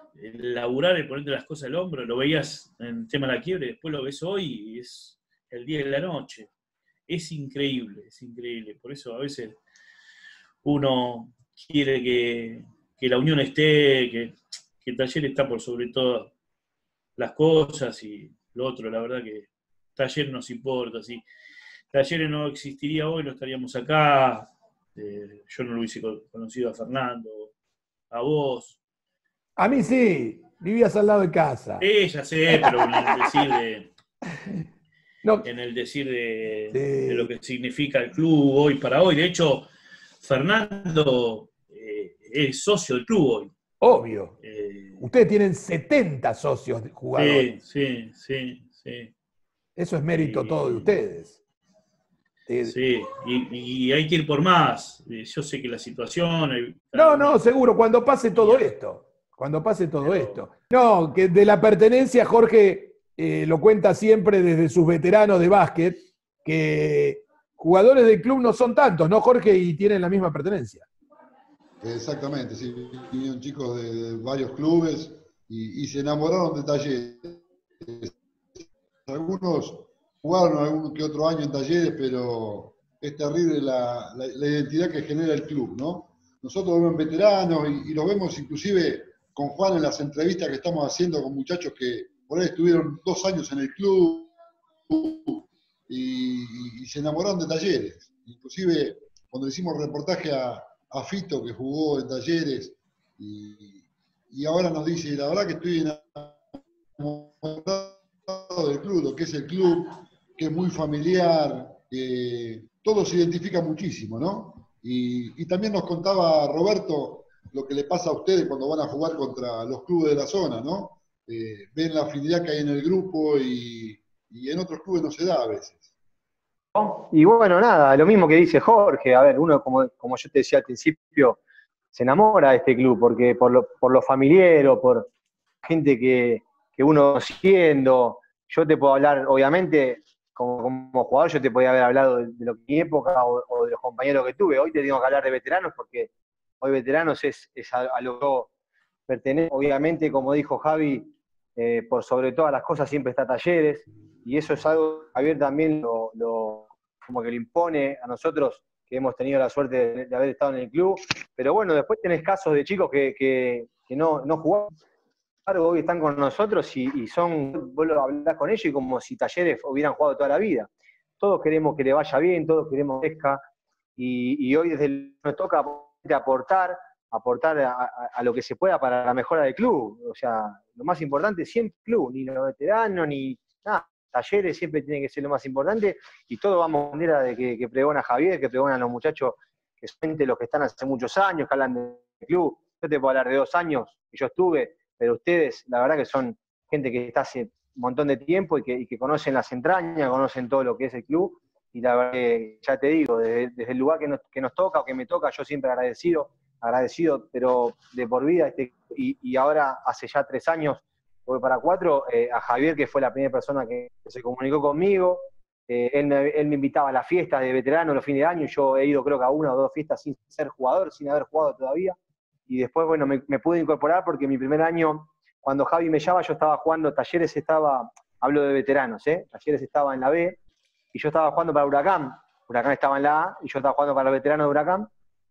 el laburar, el ponerte las cosas al hombro, lo veías en tema de la quiebre, después lo ves hoy y es el día y la noche. Es increíble, es increíble. Por eso a veces uno quiere que, que la unión esté, que, el taller está por sobre todas las cosas y lo otro, la verdad que taller nos importa. Si taller no existiría hoy, no estaríamos acá. Eh, yo no lo hubiese conocido a Fernando, a vos. A mí sí, vivías al lado de casa. Sí, ya sé, pero en el decir de, en el decir de, de, lo que significa el club hoy para hoy. De hecho, Fernando es socio del club hoy. Obvio. Eh, Ustedes tienen 70 socios jugadores. Sí, sí, sí. Eso es mérito todo de ustedes. Eh, Sí, y, y hay que ir por más. Eh, Yo sé que la situación. el- No, no, seguro, cuando pase todo esto. Cuando pase todo Pero- esto. No, que de la pertenencia, Jorge eh, lo cuenta siempre desde sus veteranos de básquet, que jugadores del club no son tantos, ¿no, Jorge? Y tienen la misma pertenencia. Exactamente, sí. Vinieron chicos de, varios clubes y, se enamoraron de talleres. Algunos jugaron algún que otro año en talleres, pero es terrible la, la- identidad que genera el club, ¿no? Nosotros vemos veteranos y, y los vemos inclusive con Juan en las entrevistas que estamos haciendo con muchachos que por ahí estuvieron dos años en el club y se enamoraron de talleres. Inclusive cuando hicimos reportaje a, a Fito que jugó en talleres y, ahora nos dice, la verdad que estoy enamorado del club, lo que es el club, que es muy familiar, que todo se identifica muchísimo, ¿no? Y, también nos contaba Roberto lo que le pasa a ustedes cuando van a jugar contra los clubes de la zona, ¿no? Eh, ven la afinidad que hay en el grupo y en otros clubes no se da a veces. Y bueno, nada, lo mismo que dice Jorge, a ver, uno, como, como yo te decía al principio, se enamora de este club, porque por lo, por lo familiar, por gente que, que uno siendo, yo te puedo hablar, obviamente, como, como jugador, yo te podía haber hablado de, de lo mi época o, o de los compañeros que tuve, hoy te tengo que hablar de veteranos, porque hoy veteranos es, es a, a lo que pertenezco, obviamente, como dijo Javi, eh, por sobre todas las cosas siempre está talleres, y eso es algo que Javier también lo- como que lo impone a nosotros que hemos tenido la suerte de, haber estado en el club. Pero bueno, después tenés casos de chicos que, que- que no, no hoy están con nosotros y, son, vos lo hablás con ellos y como si talleres hubieran jugado toda la vida. Todos queremos que le vaya bien, todos queremos que crezca, y, hoy desde el, nos toca aportar, aportar a, a- a lo que se pueda para la mejora del club. O sea, lo más importante siempre el club, ni los veteranos, ni nada. Talleres siempre tiene que ser lo más importante y todo va a manera de que, que pregona Javier, que pregonan los muchachos que son los que están hace muchos años, que hablan del club. Yo te puedo hablar de dos años que yo estuve, pero ustedes, la verdad que son gente que está hace un montón de tiempo y que, conocen las entrañas, conocen todo lo que es el club. Y la verdad ya te digo, desde, el lugar que nos, que nos toca o que me toca, yo siempre agradecido, agradecido, pero de por vida. Este, y ahora, hace ya tres años, voy para cuatro, eh, a Javier, que fue la primera persona que se comunicó conmigo. Eh, él, me, invitaba a las fiestas de veteranos los fines de año, yo he ido creo que a una o dos fiestas sin ser jugador, sin haber jugado todavía. Y después, bueno, me, pude incorporar porque mi primer año, cuando Javi me llama, yo estaba jugando, Talleres estaba, hablo de veteranos, ¿eh? Talleres estaba en la B, y yo estaba jugando para Huracán. Huracán estaba en la A, y yo estaba jugando para los veteranos de Huracán.